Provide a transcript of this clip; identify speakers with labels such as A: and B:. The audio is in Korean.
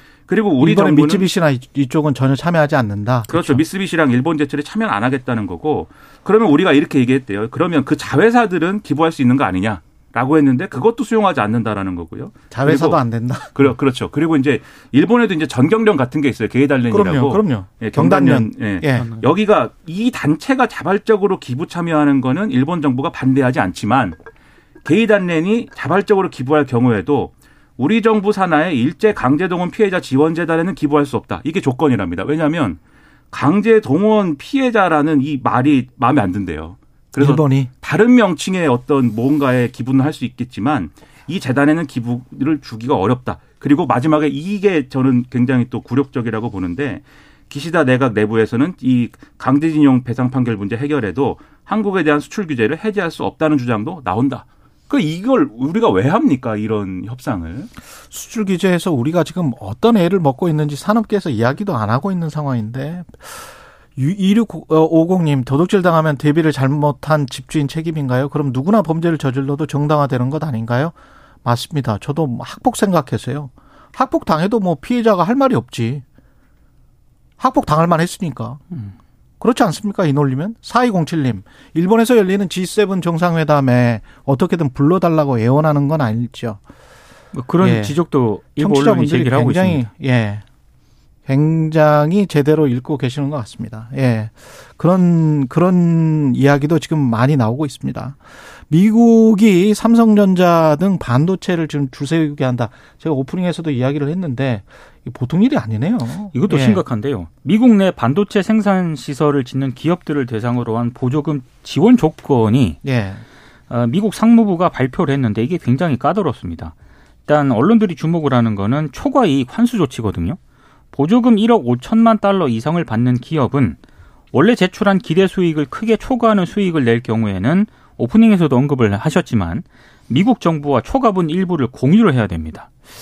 A: 그리고 우리 정부는
B: 미쯔비시나 이- 이쪽은 전혀 참여하지 않는다.
A: 그렇죠. 미쓰비시랑 일본 제철에 참여는 안 하겠다는 거고 그러면 우리가 이렇게 얘기했대요. 그러면 그 자회사들은 기부할 수 있는 거 아니냐? 라고 했는데 그것도 수용하지 않는다라는 거고요.
B: 자회사도 안 된다.
A: 그래, 그렇죠. 그리고 이제 일본에도 이제 전경련 같은 게 있어요. 게이달렌이라고.
B: 그럼요, 그럼요.
A: 예,
B: 경단련.
A: 예.
B: 예.
A: 여기가 이 단체가 자발적으로 기부 참여하는 거는 일본 정부가 반대하지 않지만 게이단렌이 자발적으로 기부할 경우에도 우리 정부 산하의 일제 강제동원 피해자 지원 재단에는 기부할 수 없다. 이게 조건이랍니다. 왜냐하면 강제동원 피해자라는 이 말이 마음에 안 든대요. 그래서
B: 일본이
A: 다른 명칭의 어떤 뭔가에 기부는 할 수 있겠지만 이 재단에는 기부를 주기가 어렵다. 그리고 마지막에 이게 저는 굉장히 또 굴욕적이라고 보는데 기시다 내각 내부에서는 이 강제징용 배상 판결 문제 해결에도 한국에 대한 수출 규제를 해제할 수 없다는 주장도 나온다. 그 이걸 우리가 왜 합니까? 이런 협상을.
B: 수출 규제에서 우리가 지금 어떤 애를 먹고 있는지 산업계에서 이야기도 안 하고 있는 상황인데 2650님 도둑질 당하면 대비를 잘못한 집주인 책임인가요? 그럼 누구나 범죄를 저질러도 정당화되는 것 아닌가요? 맞습니다. 저도 학폭 생각해서요. 학폭 당해도 뭐 피해자가 할 말이 없지. 학폭 당할 만 했으니까. 그렇지 않습니까? 이 논리면? 4207님. 일본에서 열리는 G7 정상회담에 어떻게든 불러달라고 애원하는 건 아니죠.
C: 뭐 그런
B: 예.
C: 지적도
B: 청취자분들이 굉장히
C: 있습니다.
B: 예 굉장히 제대로 읽고 계시는 것 같습니다. 예 그런 그런 이야기도 지금 많이 나오고 있습니다. 미국이 삼성전자 등 반도체를 지금 줄세우게 한다. 제가 오프닝에서도 이야기를 했는데 보통 일이 아니네요.
C: 이것도
B: 예.
C: 심각한데요. 미국 내 반도체 생산 시설을 짓는 기업들을 대상으로 한 보조금 지원 조건이
B: 예.
C: 어, 미국 상무부가 발표를 했는데 이게 굉장히 까다롭습니다. 일단 언론들이 주목을 하는 거는 초과 이익 환수 조치거든요. 보조금 1억 5천만 달러 이상을 받는 기업은 원래 제출한 기대 수익을 크게 초과하는 수익을 낼 경우에는 오프닝에서도 언급을 하셨지만 미국 정부와 초과분 일부를 공유를 해야 됩니다.